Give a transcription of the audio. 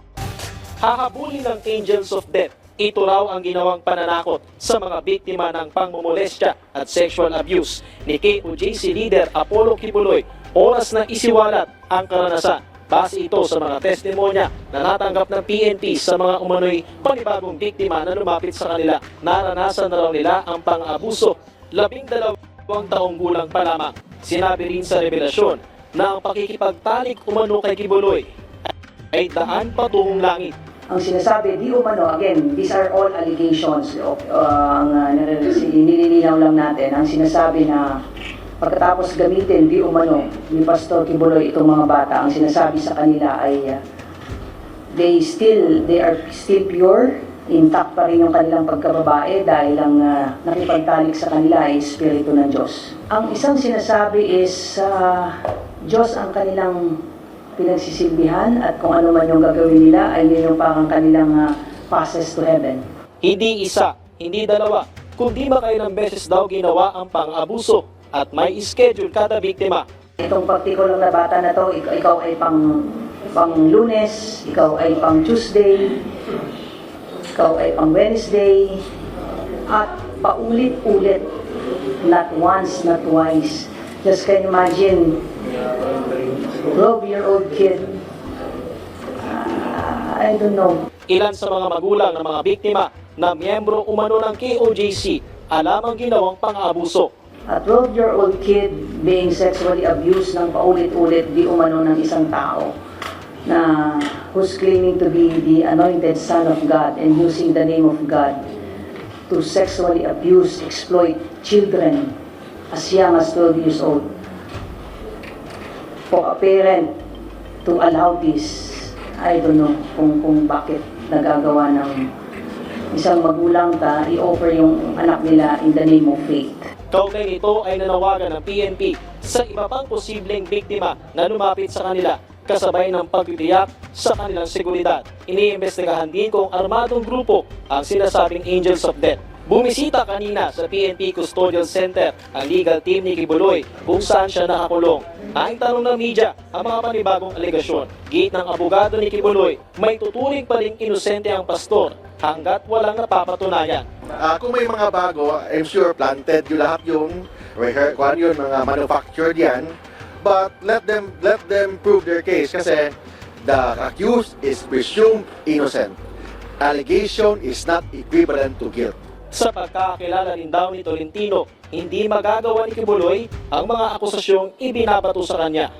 Hahabulin ng Angels of Death. Ito raw ang ginawang pananakot sa mga biktima ng pangmumolestya at sexual abuse ni KOJC leader Apollo Kibuloy oras na isiwalat ang karanasan. Base ito sa mga testimonya na natanggap ng PNP sa mga umano'y panibagong biktima na lumapit sa kanila. Naranasan na raw nila ang pang-abuso. Labing dalawang taong gulang pa lamang. Sinabi rin sa revelasyon na ang pakikipagtalik umano kay Kibuloy ay daan patungong langit. Ang sinasabi, di umano, again, these are all allegations. Uh, ang uh, nililinaw lang natin, ang sinasabi na pagkatapos gamitin, di umano, ni Pastor Kibuloy itong mga bata, ang sinasabi sa kanila ay uh, they still, they are still pure, intact pa rin yung kanilang pagkababae dahil ang uh, nakipagtalik sa kanila ay Espiritu ng Diyos. Ang isang sinasabi is, uh, Diyos ang kanilang pinagsisilbihan at kung ano man yung gagawin nila ay yun yung parang kanilang uh, passes to heaven. Hindi isa, hindi dalawa, kundi makailang beses daw ginawa ang pang-abuso at may schedule kada biktima. Itong particular na bata na to, ik- ikaw ay pang pang lunes, ikaw ay pang Tuesday, ikaw ay pang Wednesday, at paulit-ulit, not once, not twice. Just can you imagine, 12-year-old kid, ah, I don't know, Ilan sa mga magulang ng mga biktima na miyembro umano ng KOJC alam ang ginawang pang-abuso. A 12-year-old kid being sexually abused ng paulit-ulit di umano ng isang tao na who's claiming to be the anointed son of God and using the name of God to sexually abuse, exploit children as young as 12 years old. For a parent to allow this, I don't know kung, kung bakit nagagawa ng isang magulang ta i-offer yung anak nila in the name of faith. Kaugnay nito ay nanawagan ng PNP sa iba pang posibleng biktima na lumapit sa kanila kasabay ng pagtitiyak sa kanilang seguridad. Iniimbestigahan din kung armadong grupo ang sinasabing Angels of Death. Bumisita kanina sa PNP Custodial Center ang legal team ni Kibuloy kung saan siya nakakulong. Ang tanong ng media ang mga panibagong alegasyon. Gate ng abogado ni Kibuloy, may tuturing pa rin inosente ang pastor hanggat walang napapatunayan. Ah, kung may mga bago, I'm sure planted yung lahat yung ano yun, mga manufactured yan. But let them let them prove their case kasi the accused is presumed innocent. Allegation is not equivalent to guilt. Sa pagkakakilala rin daw ni Tolentino, hindi magagawa ni Kibuloy ang mga akusasyong ibinabato sa kanya.